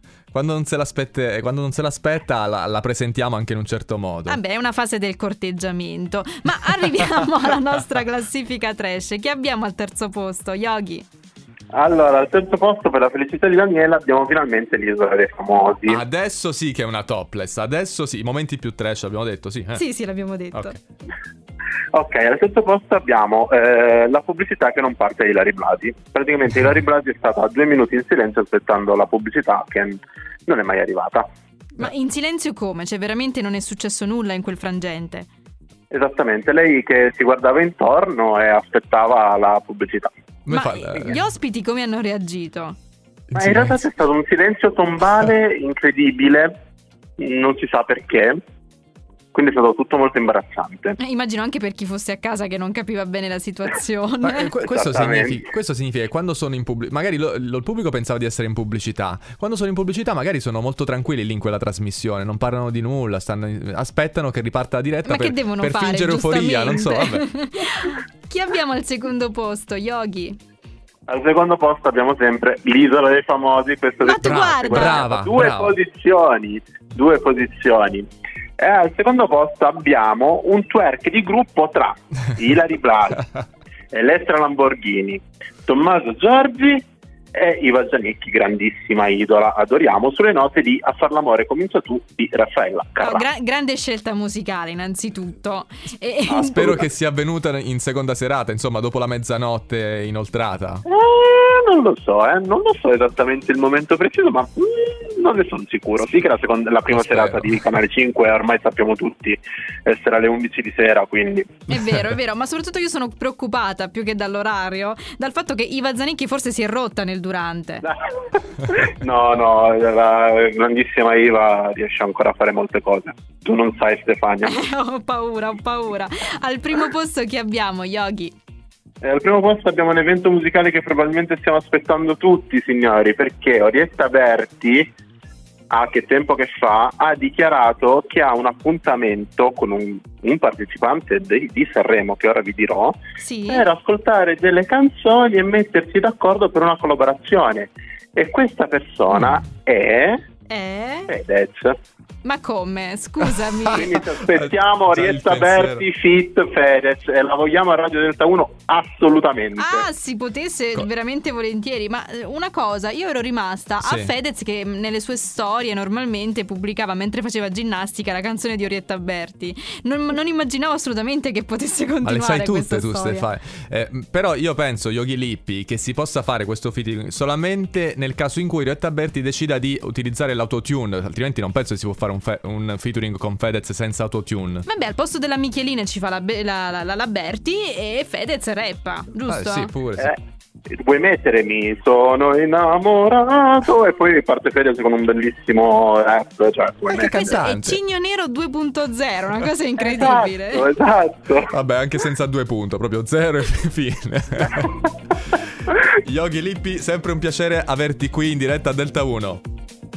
quando non se l'aspette- quando non se l'aspetta la, la presentiamo anche in un certo modo. Vabbè, è una fase del corteggiamento. Ma arriviamo alla nostra classifica trash. Che abbiamo al terzo posto, Yogi? Allora, al terzo posto per la felicità di Daniela abbiamo finalmente l'isola dei famosi. Ah. Adesso sì che è una topless, adesso sì, i momenti più trash abbiamo detto, sì. eh. Sì, sì, l'abbiamo detto. Ok. Ok, al terzo posto abbiamo eh, la pubblicità che non parte di Ilari Blasi. Praticamente Ilari Blasi è stata due minuti in silenzio aspettando la pubblicità che non è mai arrivata. Eh. Ma in silenzio come? Cioè, veramente non è successo nulla in quel frangente. Esattamente, lei che si guardava intorno e aspettava la pubblicità. Come Ma fa- gli ospiti come hanno reagito? Ma in realtà c'è stato un silenzio tombale incredibile, non si sa perché, quindi è stato tutto molto imbarazzante. Eh, Immagino anche per chi fosse a casa che non capiva bene la Ma, situazione. eh, que- questo, Esattamente. significa, questo significa che quando sono in pubblico, magari lo- lo- il pubblico pensava di essere in pubblicità, quando sono in pubblicità magari sono molto tranquilli lì in quella trasmissione, non parlano di nulla, stanno in- aspettano che riparta la diretta Ma per, che devono per fare? fingere euforia, non so, giustamente? vabbè. Chi abbiamo al secondo posto, Yogi? Al secondo posto abbiamo sempre l'isola dei famosi, questo Ma del- tu Brava, guarda. brava, due brava. posizioni, due posizioni. E al secondo posto abbiamo un twerk di gruppo tra Ilari Blasi, Elettra Lamborghini, Tommaso Giorgi e Iva Gianicchi, grandissima idola, adoriamo, sulle note di A far l'amore comincia tu di Raffaella No, Carrà. gra- grande scelta musicale, innanzitutto. E- Ah, Spero che sia avvenuta in seconda serata, insomma, dopo la mezzanotte inoltrata. Eh, non lo so, eh, non lo so esattamente il momento preciso, ma mm, non ne sono sicuro. Sì che la, seconda- la prima Lo spero. serata di Canale 5 ormai sappiamo tutti eh, essere alle 11 di sera, quindi È vero, è vero, ma soprattutto io sono preoccupata più che dall'orario, dal fatto che Iva Zanicchi forse si è rotta nel durante. no, no, la grandissima Iva riesce ancora a fare molte cose. Tu non sai Stefania. ho paura, ho paura. Al primo posto chi abbiamo, Yogi? Eh, al primo posto abbiamo un evento musicale che probabilmente stiamo aspettando tutti, signori, perché Orietta Berti, a che tempo che fa, ha dichiarato che ha un appuntamento con un, un partecipante di, di Sanremo, che ora vi dirò, Sì. per ascoltare delle canzoni e mettersi d'accordo per una collaborazione. E questa persona Mm. è Eh? Fedez. Ma come? Scusami. Quindi ci aspettiamo Già il Orietta pensiero. Berti, Fit, Fedez e la vogliamo a Radio Delta 1 assolutamente. Ah, si potesse Co- veramente volentieri, ma eh, una cosa, io ero rimasta Sì. a Fedez che mm, nelle sue storie normalmente pubblicava mentre faceva ginnastica la canzone di Orietta Berti. Non, non immaginavo assolutamente che potesse Ma continuare le sai questa tutte tu, storia. Stefano. Eh, m, però io penso, Yogi Lippi, che si possa fare questo featuring solamente nel caso in cui Rietta Berti decida di utilizzare l'autotune, altrimenti non penso che si può fare un, fe- un featuring con Fedez senza autotune. Vabbè, al posto della Michelina ci fa la, Be- la- la- la- la Berti e Fedez rappa, giusto? Ah, sì, pure. sì. Eh, vuoi mettere mi sono innamorato e poi parte Fedez con un bellissimo rap. Cioè, vuoi Ma che mettere- Questo è Pesante. Cigno Nero 2.0, una cosa incredibile. Esatto, esatto. Vabbè, anche senza due punti, proprio zero e fine. Yogi Lippi, sempre un piacere averti qui in diretta a Delta 1.